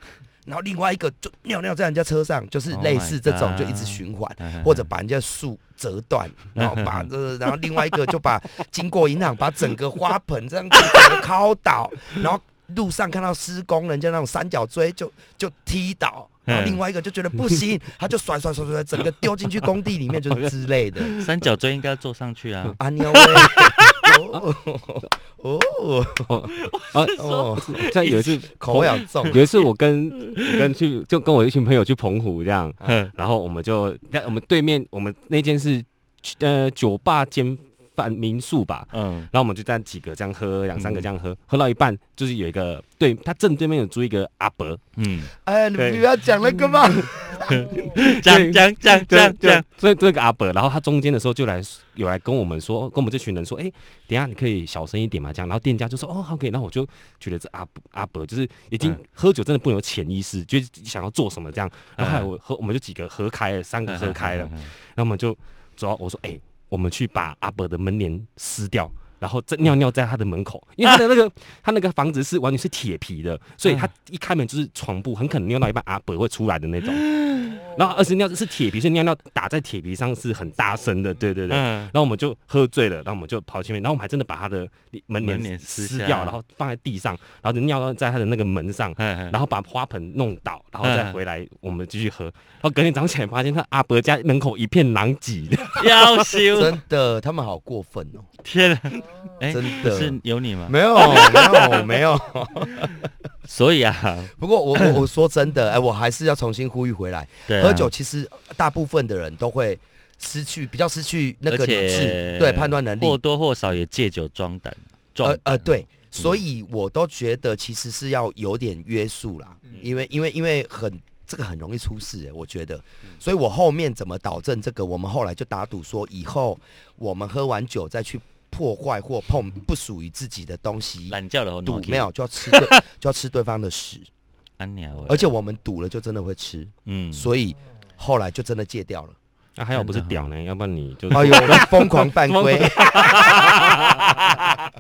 然后另外一个就尿尿在人家车上，就是 Oh 类 my 似这种 God 就一直循环。嗯哼或者把人家树折断，然后把这个，然后另外一个就把经过银行把整个花盆这样子整个敲倒，然后路上看到施工人家那种三角锥就就踢倒，然后另外一个就觉得不行，他就甩甩甩甩，整个丢进去工地里面，就是之类的。！三角锥应该要坐上去啊啊，你要喂哦哦哦啊，哦，像有一次口味好重。有一次我跟我跟去就跟我一群朋友去澎湖这样，嗯哼然后我们就那我们对面我们那间是呃酒吧兼饭民宿吧， 嗯，然后我们就在几个这样喝，两三个这样喝，喝到一半就是有一个对他正对面有住一个阿伯，嗯，哎，你对不要讲那个嘛，嗯这样这样这样 这样这样，所以这个阿伯，然后他中间的时候就来有来跟我们说，跟我们这群人说，哎、等一下你可以小声一点嘛，这样。然后店家就说，哦，好，可以。然后我就觉得这阿伯阿伯就是已经嗯喝酒真的不能有潜意识，就是想要做什么这样。然嗯后后来我喝，我们就几个合开了，三个合开了， 嗯，嗯嗯嗯然后我们就主要我说，哎、我们去把阿伯的门帘撕掉。然后再尿尿在他的门口，因为他的那个、 他那个房子是完全是铁皮的，所以嗯他一开门就是床铺，很可能尿到一半阿伯会出来的那 种。然后而且尿是铁皮，所以尿尿打在铁皮上是很大声的，对对对。嗯然后我们就喝醉了，然后我们就跑去前面，然后我们还真的把他的门门帘帘撕撕下掉，来然后放在地上，然后就尿到在他的那个门上，嗯嗯然后把花盆弄倒，然后嗯再回来，我们继续喝。然后隔天早上起来，发现他阿伯家门口一片狼 藉， 要修，真的，他们好过分哦，天啊，哎，真的是有你吗？没有没有没有。所以啊，不过我我我说真的，哎，我还是要重新呼吁回来，对啊，喝酒其实大部分的人都会失去比较失去那个理而且智，对判断能力或，嗯多或少也借酒装胆，壮呃胆呃，，对，所以我都觉得其实是要有点约束啦，嗯因为因为因为很这个很容易出事、欸，我觉得，嗯所以我后面怎么导正这个，我们后来就打赌说，以后我们喝完酒再去破坏或碰不属于自己的东西，懒觉了，赌没有就要吃 对就要吃对方的屎，安鸟欸，而且我们赌了就真的会吃，嗯，所以后来就真的戒掉 了。那、啊还好不是屌呢，要不然你就哎呦，疯狂犯 规！